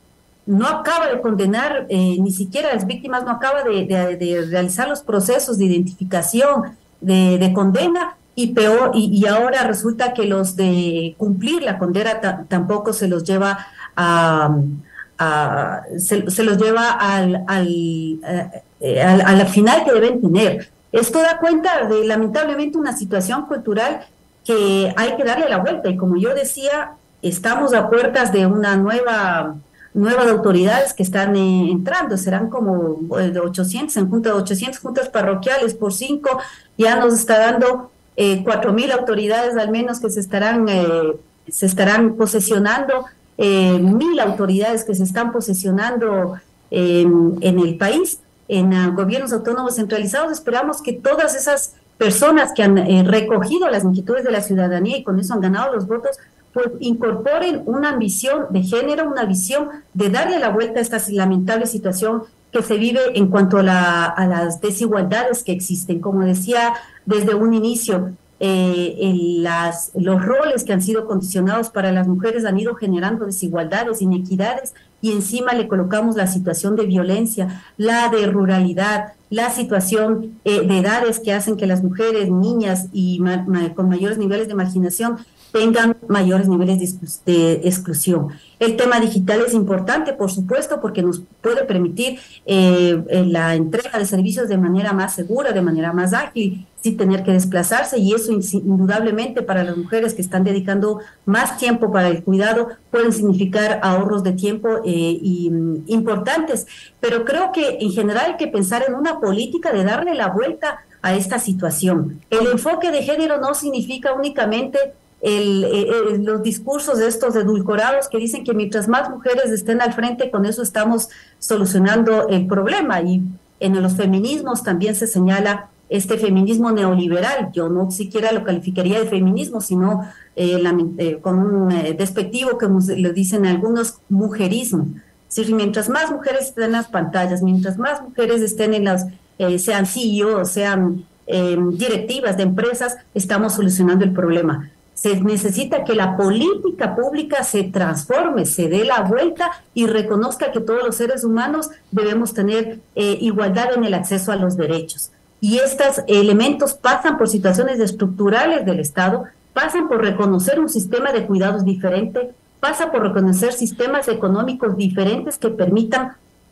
no acaba de condenar, eh, ni siquiera las víctimas no acaba de, realizar los procesos de identificación, de, condena, y peor, y, ahora resulta que los de cumplir la condena tampoco se los lleva a, se, los lleva al, al, eh, al, al, final que deben tener. Esto da cuenta de lamentablemente una situación cultural que hay que darle la vuelta, y como yo decía, estamos a puertas de una nueva nuevas autoridades que están eh, entrando, serán como 800, eh, en junta, 800 juntas parroquiales por cinco, ya nos está dando eh, 4.000 autoridades al menos que se estarán, eh, se estarán posesionando, mil autoridades que se están posesionando en el país, en gobiernos autónomos centralizados. Esperamos que todas esas personas que han recogido las inquietudes de la ciudadanía y con eso han ganado los votos, pues incorporen una visión de género, una visión de darle la vuelta a esta lamentable situación que se vive en cuanto a, las desigualdades que existen. Como decía desde un inicio, eh, las, los roles que han sido condicionados para las mujeres han ido generando desigualdades, inequidades, y encima le colocamos la situación de violencia, la de ruralidad, la situación eh, de edades que hacen que las mujeres, niñas y con mayores niveles de marginación tengan mayores niveles de, exclusión. El tema digital es importante, por supuesto, porque nos puede permitir eh, la entrega de servicios de manera más segura, de manera más ágil, sin tener que desplazarse y eso indudablemente para las mujeres que están dedicando más tiempo para el cuidado pueden significar ahorros de tiempo eh, mm, importantes. Pero creo que en general hay que pensar en una política de darle la vuelta a esta situación. El enfoque de género no significa únicamente el, los discursos de estos edulcorados que dicen que mientras más mujeres estén al frente, con eso estamos solucionando el problema. Y en los feminismos también se señala este feminismo neoliberal. Yo no siquiera lo calificaría de feminismo, sino eh, eh, con un eh, despectivo que le dicen algunos mujerismo. Es decir, mientras más mujeres estén en las pantallas, mientras más mujeres estén en las, sean CEO, sean directivas de empresas, estamos solucionando el problema se necesita que la política pública se transforme, se dé la vuelta y reconozca que todos los seres humanos debemos tener eh, igualdad en el acceso a los derechos. Y estos elementos pasan por situaciones estructurales del Estado, pasan por reconocer un sistema de cuidados diferente, pasa por reconocer sistemas económicos diferentes que permitan